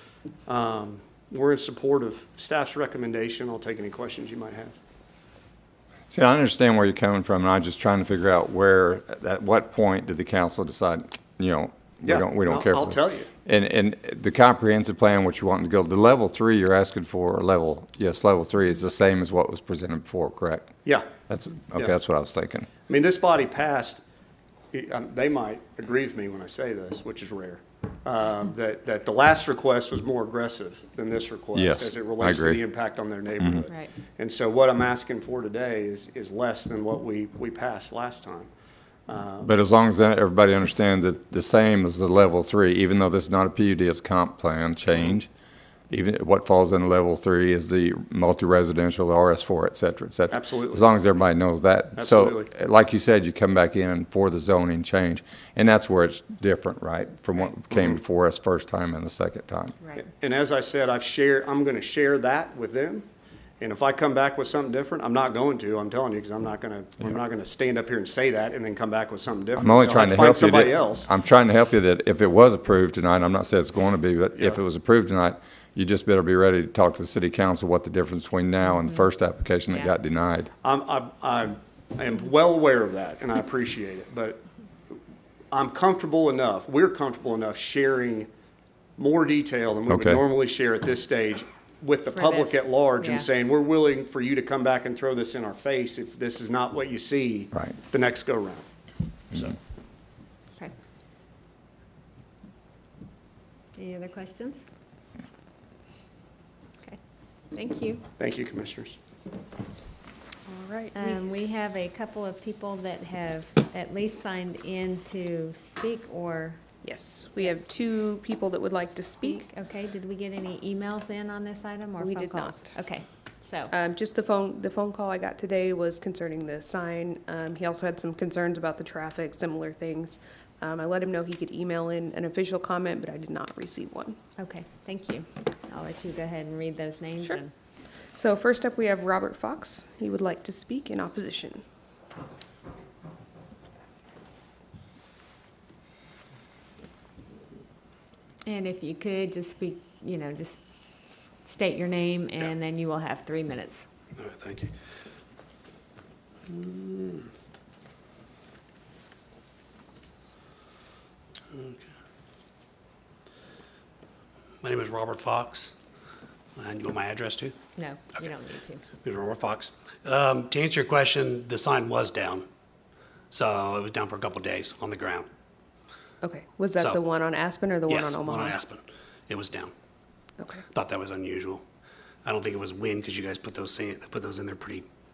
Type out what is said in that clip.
um, we're in support of staff's recommendation. I'll take any questions you might have. See, I understand where you're coming from, and I'm just trying to figure out where, at what point did the council decide, you know, we Yeah, don't, we don't I'll- care for I'll this? tell you. And, and the comprehensive plan, what you want to go, the level three you're asking for, or level, yes, level three is the same as what was presented before, correct? Yeah, That's, Yeah. okay, that's what I was thinking. I mean, this body passed, it- um, they might agree with me when I say this, which is rare, uh, Mm-hmm. that, that the last request was more aggressive than this request. Yes, As it I relates to agree. Mm-hmm. the impact on their neighborhood. Right. And so what I'm asking for today is, is less than what we, we passed last time. But as long as that- everybody understands that the same as the level three, even though this is not a PUD, it's comp plan change, even what falls in level three is the multi-residential, the RS four, et cetera, et cetera. Absolutely. As long as everybody knows that. Absolutely. So, like you said, you come back in for the zoning change, and that's where it's different, right? From what came Mm-hmm. before us first time and the second time. Right. And as I said, I've shared, I'm going to share that with them. And if I come back with something different, I'm not going to, I'm telling you, because I'm not going to, I'm not going to stand up here and say that and then come back with something different. I'm only They'll trying to have find help you. that- Somebody else. I'm trying to help you that if it was approved tonight, I'm not saying it's going to be, but if Yeah. it was approved tonight, you just better be ready to talk to the city council what the difference between now and the first application that Yeah. got denied. I'm, I'm- I'm, I am well aware of that and I appreciate it, but I'm comfortable enough, we're comfortable enough sharing more detail than we would Okay. normally share at this stage with the For public this, at large and yeah. saying, we're willing for you to come back and throw this in our face if this is not what you see Right. Mm-hmm. the next go round. So. Okay. Any other questions? Okay, thank you. Thank you, Commissioners. All right, we- Um, We have a couple of people that have at least signed in to speak or yes, we have two people that would like to speak. speak. Okay, did we get any emails in on this item or We phone did calls? Okay, so, Um, Just the phone, the phone call I got today was concerning the sign. Um, He also had some concerns about the traffic, similar things. Um, I let him know he could email in an official comment, but I did not receive one. okay, thank you. I'll let you go ahead and read those names Sure. and So first up, we have Robert Fox. He would like to speak in opposition. And if you could, just speak, you know, just s- state your name, and then you will have three minutes. All right, thank you. Mm. Okay. My name is Robert Fox, and you want my address too? No, you don't need to. It's Robert Fox. Um, To answer your question, the sign was down, so it was down for a couple days on the ground. Okay, was that So- the one on Aspen or the one on Yes, Omaha? one on Aspen. It was down. Okay, Thought that was unusual. I don't think it was wind, because you guys put those, sand- put those in there pretty,